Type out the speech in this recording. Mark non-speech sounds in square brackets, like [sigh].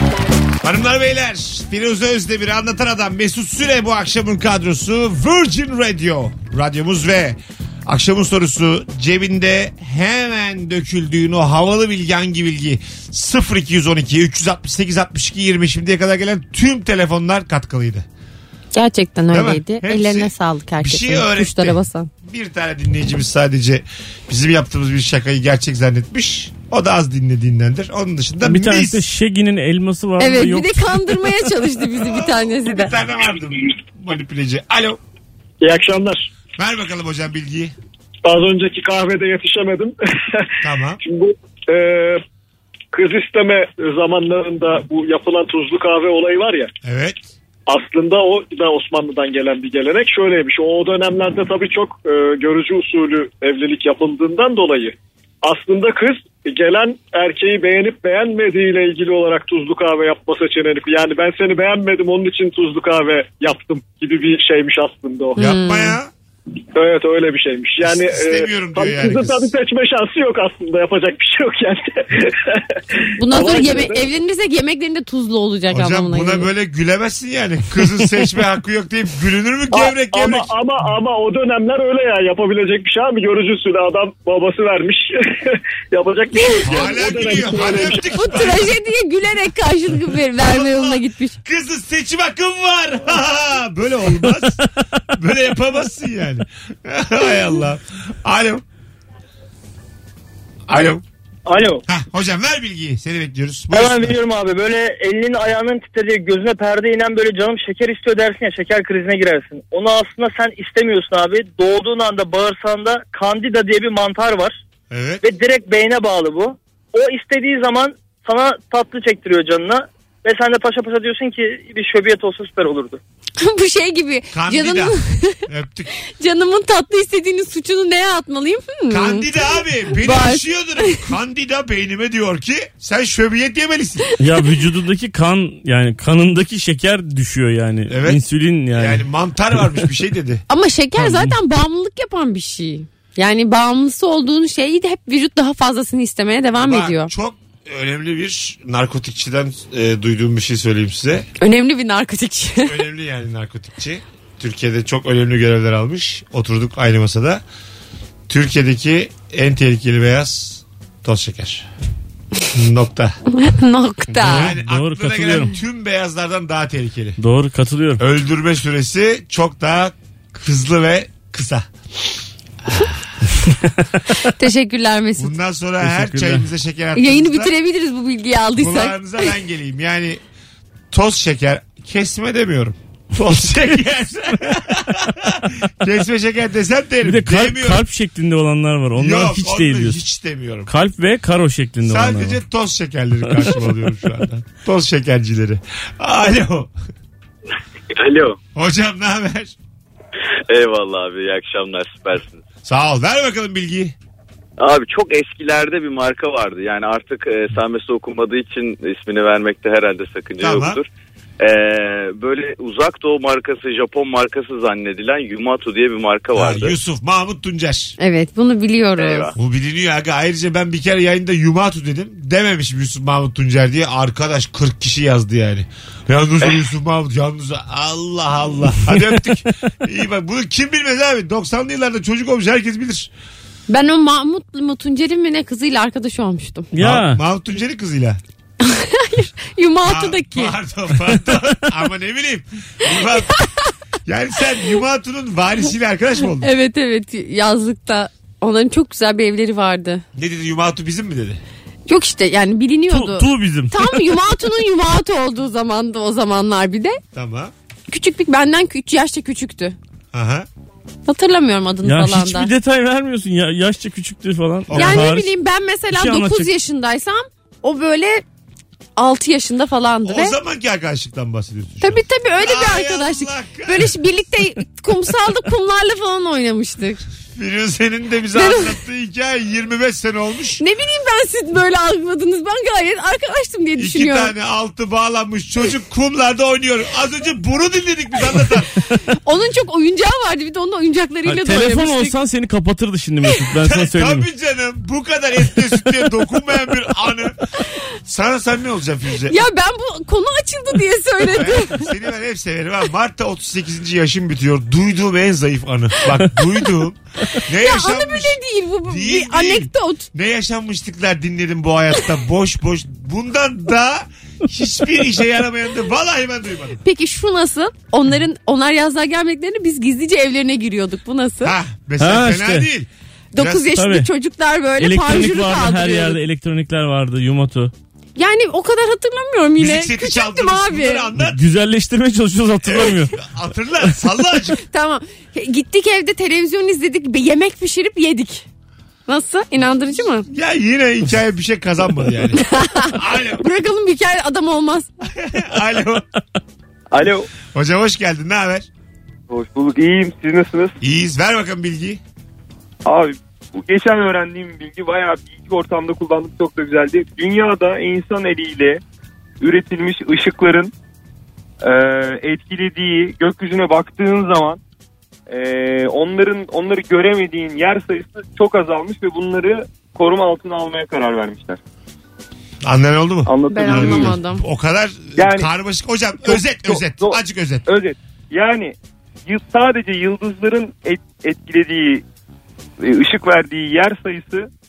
Hanımlar beyler Firuze Özdemir anlatan adam Mesut Süre bu akşamın kadrosu Virgin Radio radyomuz ve akşamın sorusu cebinde hemen döküldüğün o havalı bilgi hangi bilgi 0212 368 62 20 şimdiye kadar gelen tüm telefonlar katkılıydı. Gerçekten Değil mi? öyleydi. Hepsi Ellerine sağlık Bir şey herkese. öğretti. Tuşlara basan. Bir tane dinleyicimiz sadece bizim yaptığımız bir şakayı gerçek zannetmiş. O da az dinlediğindendir. Onun dışında Bir tanesi de mis. Şegi'nin elması var Evet mı yok. bir de kandırmaya çalıştı bizi bir tanesi [laughs] de. Bir tane vardı manipüleci. Alo. İyi akşamlar. Ver bakalım hocam bilgiyi. Az önceki kahvede yetişemedim. [laughs] Tamam. Şimdi bu e, kız isteme zamanlarında bu yapılan tuzlu kahve olayı var ya. Evet. Aslında o da Osmanlı'dan gelen bir gelenek şöyleymiş. O dönemlerde tabii çok e, görücü usulü evlilik yapıldığından dolayı aslında kız gelen erkeği beğenip beğenmediğiyle ilgili olarak tuzlu kahve yapma seçeneği. Yani ben seni beğenmedim onun için tuzlu kahve yaptım gibi bir şeymiş aslında o. Yapma Hmm. ya. Evet öyle bir şeymiş. Yani İstemiyorum diyor tabii yani Kızın kız. tabii seçme şansı yok aslında. Yapacak bir şey yok yani. [laughs] Bundan Ama sonra yeme- yine de- evlenirsek yemeklerinde tuzlu olacak Hocam anlamına buna [laughs] geliyor. böyle gülemezsin yani. Kızın seçme hakkı yok deyip gülünür [laughs] mü gevrek gevrek? ama, ama ama o dönemler öyle ya. Yapabilecek bir şey abi. Görücüsü de adam babası vermiş. [laughs] Yapacak bir şey yok. yani. Hala O dönem- gülüyor. Hala öptük. Bu trajediye gülerek karşılık ver- verme yoluna gitmiş. [laughs] Kızın seçim hakkım var. [laughs] Böyle olmaz. Böyle yapamazsın yani. [laughs] Hay Allah. Alo. Alo. Alo. Hah, hocam ver bilgiyi. Seni bekliyoruz. Hemen Buyursunlar. veriyorum abi. Böyle elinin ayağının titrediği gözüne perde inen böyle canım şeker istiyor dersin ya şeker krizine girersin. Onu aslında sen istemiyorsun abi. Doğduğun anda bağırsağında kandida diye bir mantar var. Evet. Ve direkt beyne bağlı bu. O istediği zaman sana tatlı çektiriyor canına. Ve sen de paşa paşa diyorsun ki bir şöbiyet olsa süper olurdu. Bu şey gibi. Kandida. Canımın, [laughs] Öptük. canımın tatlı istediğini suçunu neye atmalıyım? Hmm. Kandida abi. Beni Var. aşıyordur. Kandida beynime diyor ki sen şöbiyet yemelisin. Ya vücudundaki kan yani kanındaki şeker düşüyor yani. Evet. İnsülin yani. Yani mantar varmış bir şey dedi. Ama şeker zaten bağımlılık yapan bir şey. Yani bağımlısı olduğun şeyi de hep vücut daha fazlasını istemeye devam Bak, ediyor. Çok önemli bir narkotikçiden e, duyduğum bir şey söyleyeyim size. [laughs] Önemli bir narkotik. şey. önemli yani narkotikçi. Türkiye'de çok önemli görevler almış. Oturduk aynı masada. Türkiye'deki en tehlikeli beyaz toz [laughs] şeker. Nokta. [laughs] Nokta. Yani Doğru, aklına gelen katılıyorum. tüm beyazlardan daha tehlikeli. Doğru katılıyorum. Öldürme süresi çok daha hızlı ve kısa. Teşekkürler Mesut. Bundan sonra her Teşekkürler. çayımıza şeker attığımızda Yayını bitirebiliriz bu bilgiyi aldıysak. kulağınıza ben geleyim. Yani toz şeker kesme demiyorum. Toz [laughs] şeker. Kesme şeker desem derim. Bir de kalp, demiyorum. kalp şeklinde olanlar var. Onlar Yok, hiç onu değil diyorsun. Hiç demiyorum. Kalp ve karo şeklinde olanlar var. Sadece toz şekerleri karşıma alıyorum şu anda. Toz şekercileri. Alo. Alo. Hocam ne haber? Eyvallah abi iyi akşamlar süpersiniz. Sağ ol. Ver bakalım bilgiyi. Abi çok eskilerde bir marka vardı. Yani artık e, Sami'si okunmadığı için ismini vermekte herhalde sakınca Tamam. yoktur. E, böyle uzak doğu markası, Japon markası zannedilen Yumatu diye bir marka vardı. Ha, Yusuf Mahmut Tuncer. Evet bunu biliyoruz. Eyvah. Bu biliniyor aga. Ayrıca ben bir kere yayında Yumatu dedim. Dememişim Yusuf Mahmut Tuncer diye. Arkadaş 40 kişi yazdı yani. Yalnız o Yusuf Mahmut yalnız o. Allah Allah. Hadi öptük. İyi bak bunu kim bilmez abi. 90'lı yıllarda çocuk olmuş herkes bilir. Ben o Mahmut mu Tuncer'in mi ne kızıyla arkadaş olmuştum. [laughs] Ma- Ya Mahmut Tuncer'in kızıyla. Yumatı'daki. Pa- Pardon pardon. Ama ne bileyim. Yuma- Yani sen Yumatu'nun varisiyle arkadaş mı oldun? Evet evet yazlıkta. Onların çok güzel bir evleri vardı. Ne dedi Yumatu bizim mi dedi? Yok işte yani biliniyordu. tu, tu bizim. Tam Yumatu'nun Yumatu olduğu zamandı o zamanlar bir de. Tamam. Küçüklük benden 3 yaşta küçüktü. Aha. Hatırlamıyorum adını [laughs] Ya falan da. hiçbir detay vermiyorsun. Ya, yaşça küçüktür falan. Yani Yani ne Tarih- bileyim ben Bir mesela şey 9 anlatacak. yaşındaysam o böyle 6 yaşında falandı O ve zamanki arkadaşlıktan bahsediyorsun. şu an. Tabii tabii öyle bir Ay arkadaşlık. Allah kahretsin. Böyle işte birlikte kumsalda kumlarla falan oynamıştık. Firuze'nin de bize anlattığı hikaye 25 sene olmuş. Ne bileyim ben siz böyle algıladınız. Ben gayet arkadaştım diye İki düşünüyorum. tane altı bağlanmış çocuk kumlarda oynuyor. Az önce bunu dinledik biz [laughs] anlatan. Onun çok oyuncağı vardı. Bir de onun oyuncaklarıyla Ha, da telefon oynamıştık. olsan seni kapatırdı şimdi Mesut. Ben sana [laughs] söyleyeyim. Tabii canım bu kadar etliye sütlüye dokunmayan bir anı. Sana sen ne olacaksın Firuze? Ya ben bu konu açıldı diye [laughs] söyledim. Seni ben hep severim ha. Mart'ta 38. yaşım bitiyor. Duyduğum en zayıf anı. Bak duyduğum. Ne ya yaşanmış? anı bile değil bu. bu Değil, değil. bir anekdot. Ne yaşanmışlıklar dinledim bu hayatta boş boş. Bundan da hiçbir işe yaramayan da vallahi ben duymadım. Peki şu nasıl? Onların onlar yazlığa gelmediklerini biz gizlice evlerine giriyorduk. Bu nasıl? Ha mesela Ha, fena işte. değil. 9 Biraz- yaşında Tabii. çocuklar böyle Elektronik panjuru vardı her yerde. kaldırıyordu. Elektronikler vardı. Yumatu. Yani o kadar hatırlamıyorum yine. Müzik seti Küçüktüm çaldınız. abi. Bunları anlat. Güzelleştirmeye çalışıyoruz hatırlamıyor. Hatırla salla [laughs] azıcık. Tamam. Gittik evde televizyon izledik. Bir yemek pişirip yedik. Nasıl? İnandırıcı mı? Ya yine hikaye bir şey kazanmadı yani. [laughs] Alo. Bırakalım hikaye adam olmaz. Alo. Alo. Hocam hoş geldin. Ne haber? Hoş bulduk. İyiyim. Siz nasılsınız? İyiyiz. Ver bakalım bilgiyi. Abi bu geçen öğrendiğim bir bilgi bayağı bir ilk ortamda kullandım çok da güzeldi. Dünyada insan eliyle üretilmiş ışıkların e, etkilediği gökyüzüne baktığın zaman e, onların onları göremediğin yer sayısı çok azalmış ve bunları koruma altına almaya karar vermişler. Anlayan oldu mu? Ben Anlatabiliyor muyum? anlamadım. O kadar Yani- karmaşık. Hocam Çok- özet çok- özet. çok- Azıcık özet. Özet. Yani yıl- sadece yıldızların et- etkilediği e, ışık verdiği yer sayısı